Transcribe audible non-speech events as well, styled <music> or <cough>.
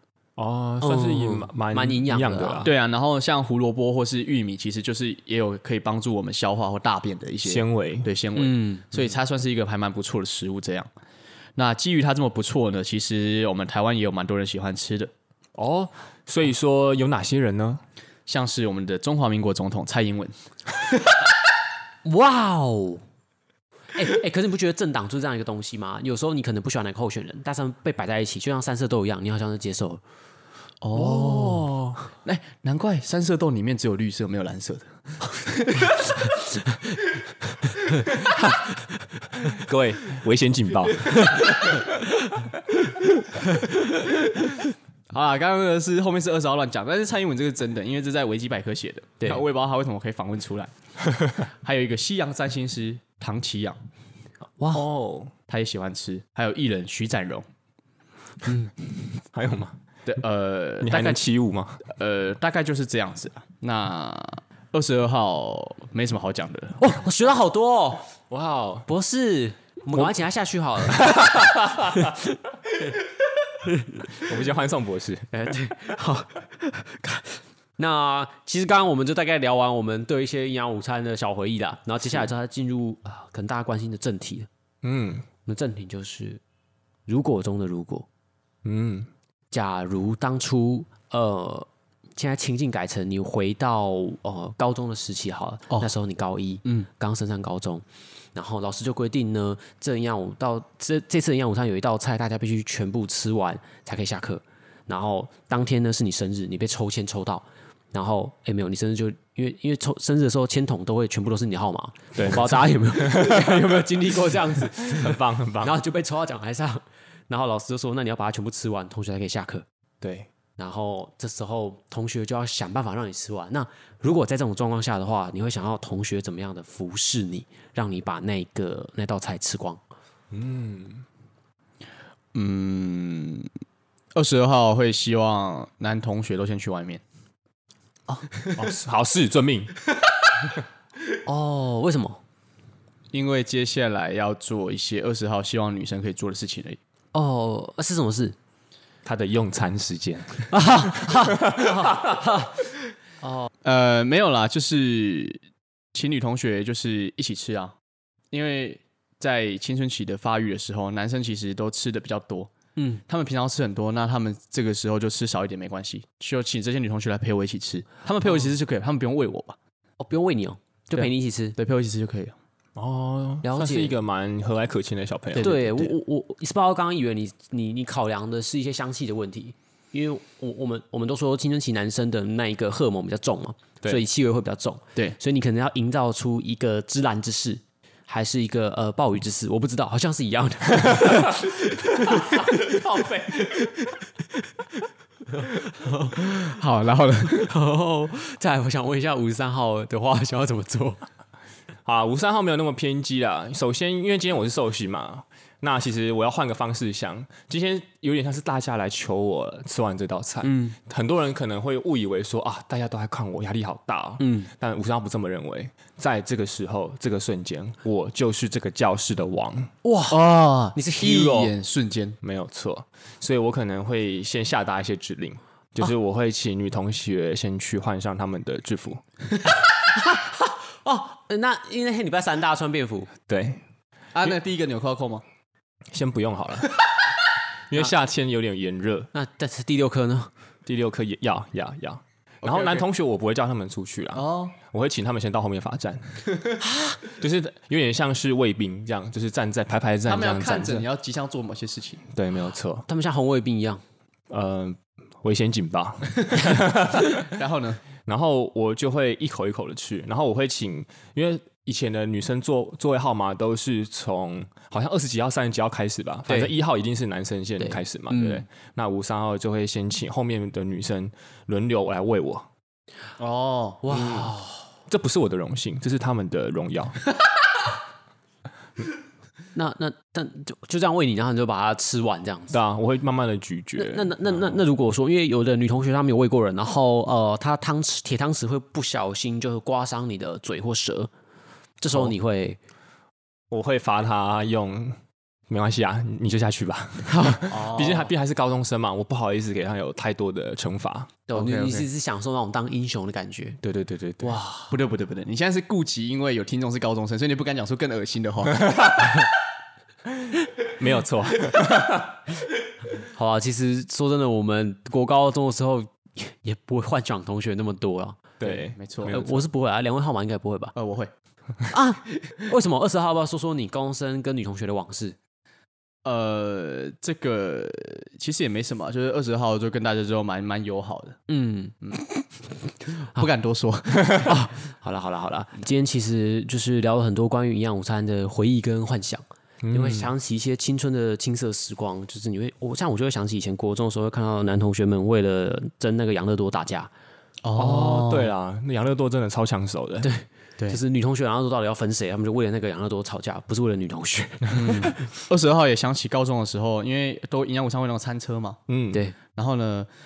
哦，算是也蛮蛮嗯蛮营养的啊的啦，对啊，然后像胡萝卜或是玉米，其实就是也有可以帮助我们消化或大便的一些纤维。对纤维，嗯所以它算是一个还蛮不错的食物。这样，那基于它这么不错呢，其实我们台湾也有蛮多人喜欢吃的，哦，所以说有哪些 <laughs> 人呢？像是我们的中华民国总统蔡英文，哇 <laughs> 哦！哎、哎、可是你不觉得政党就是这样一个东西吗？有时候你可能不喜欢哪个候选人，但是他们被摆在一起，就像三色豆一样，你好像是接受了。哦，哎、难怪三色豆里面只有绿色没有蓝色的。各位，危险警报。好啦，刚刚那个是后面是二十号乱讲，但是蔡英文这个是真的，因为这在维基百科写的。对那我也不知道他为什么可以访问 <laughs> 出来。还有一个西洋占星师唐奇阳，哦，他也喜欢吃。还有艺人徐展荣，还有吗？对，呃，你大还概能起舞吗？呃大概就是这样子啊。那二十二号没什么好讲的了，哦哇，我学到好多哦，哇哦，博士，我们赶快请他下去好了。我们先欢送博士。哎，对，好。那其实刚刚我们就大概聊完我们对一些营养午餐的小回忆啦，然后接下来就要进入啊、可能大家关心的正题了。嗯我们正题就是如果中的如果，嗯，假如当初呃，现在情境改成你回到呃高中的时期好了，哦那时候你高一，嗯，刚升上高中，然后老师就规定呢，这营养午到这这次营养午餐有一道菜，大家必须全部吃完才可以下课。然后当天呢是你生日，你被抽签抽到，然后哎没有，你生日就因为因为抽生日的时候签筒都会全部都是你的号码，对我不知道大家有没 <laughs> 有有没有经历过这样子，很棒很棒。然后就被抽到讲台上，然后老师就说那你要把它全部吃完，同学才可以下课。对，然后这时候同学就要想办法让你吃完。那如果在这种状况下的话，你会想要同学怎么样的服侍你，让你把那个那道菜吃光？嗯二十二号会希望男同学都先去外面。哦是好事遵命。哦，为什么？因为接下来要做一些二十号希望女生可以做的事情而已。哦，是什么事？他的用餐时间，呃，没有啦，就是情侣同学就是一起吃啊，因为在青春期的发育的时候，男生其实都吃的比较多，嗯，他们平常吃很多，那他们这个时候就吃少一点没关系，就请这些女同学来陪我一起吃，他们陪我一起吃就可以了，他们不用喂我吧？ <laughs> 哦，不用喂你哦，就对啊陪你一起吃。对，陪我一起吃就可以了。哦，了解算是一个蛮和蔼可亲的小朋友。对我我我，一包刚刚以为你你你考量的是一些香气的问题，因为我我们我们都说青春期男生的那一个荷尔蒙比较重嘛，对所以气味会比较重，对所以你可能要营造出一个芝兰之势，还是一个呃暴雨之势，我不知道，好像是一样 <laughs> 的。<laughs> 好，然后 <laughs> 呢？哦，再来，我想问一下五十三号的话，想要怎么做？啊，五三号没有那么偏激啦。首先，因为今天我是寿喜嘛，那其实我要换个方式想，今天有点像是大家来求我吃完这道菜。嗯，很多人可能会误以为说啊，大家都在看我，压力好大、哦。嗯，但五三号不这么认为，在这个时候、这个瞬间，我就是这个教室的王， <laughs> 哇，你是一 hero 眼瞬间，没有错。所以我可能会先下达一些指令。就是我会请女同学先去换上他们的制服，哦。呃那因为那天礼拜三大家穿便服，对，啊，那第一个纽扣要扣吗？先不用好 <laughs> 了，因为夏天有点炎热，那但是第六科呢？第六课也要要要。然后 OK，OK 男同学我不会叫他们出去啦哦，我会请他们先到后面罚站， <laughs> 就是有点像是卫兵这样，就是站在排排他站这们要样看站着你着。要即将做某些事情。对，没有错。他们像红卫兵一样，呃，危险警报。 <laughs> <laughs> 然后呢？然后我就会一口一口的去，然后我会请，因为以前的女生座座位号码都是从好像二十几号、三十几号开始吧，反正一号一定是男生先开始嘛，对不对？嗯那五三号就会先请后面的女生轮流来喂我，哦，哇，这不是我的荣幸，这是他们的荣耀。那那但就就这样喂你，然后你就把它吃完这样子。对啊，我会慢慢的咀嚼。那那那嗯那那如果说，因为有的女同学她没有喂过人，然后呃，她汤匙铁汤匙会不小心就是刮伤你的嘴或舌，这时哦候你会我会罚他用，没关系啊，你就下去吧。哦毕竟还毕竟还是高中生嘛，我不好意思给他有太多的惩罚。对 OK，OK 你你是是享受那种当英雄的感觉。对对对对对，哇，不对不对不对，你现在是顾及，因为有听众是高中生，所以你不敢讲出更恶心的话。没有错，好啊，其实说真的，我们国高中的时候也也不会幻想同学那么多了。对，没错没呃有，错我是不会啊，两位号码应该不会吧？ <laughs> 呃，我会。为什么二十号要不要说说你高中生跟女同学的往事？呃，这个其实也没什么，就是二十号就跟大家就蛮蛮友好的，嗯，不敢多说。好了好了好了，今天其实就是聊了很多关于营养午餐的回忆跟幻想。你嗯会想起一些青春的青涩时光，就是你会，我像我就会想起以前国中的时候，会看到男同学们为了争那个养乐多打架， <laughs> 哦，对啦，那养乐多真的超抢手的。对，对就是女同学养乐多到底要分谁，他们就为了那个养乐多吵架，不是为了女同学。二十号也想起高中的时候，因为都营养午餐会那种餐车嘛，嗯，对，然后呢，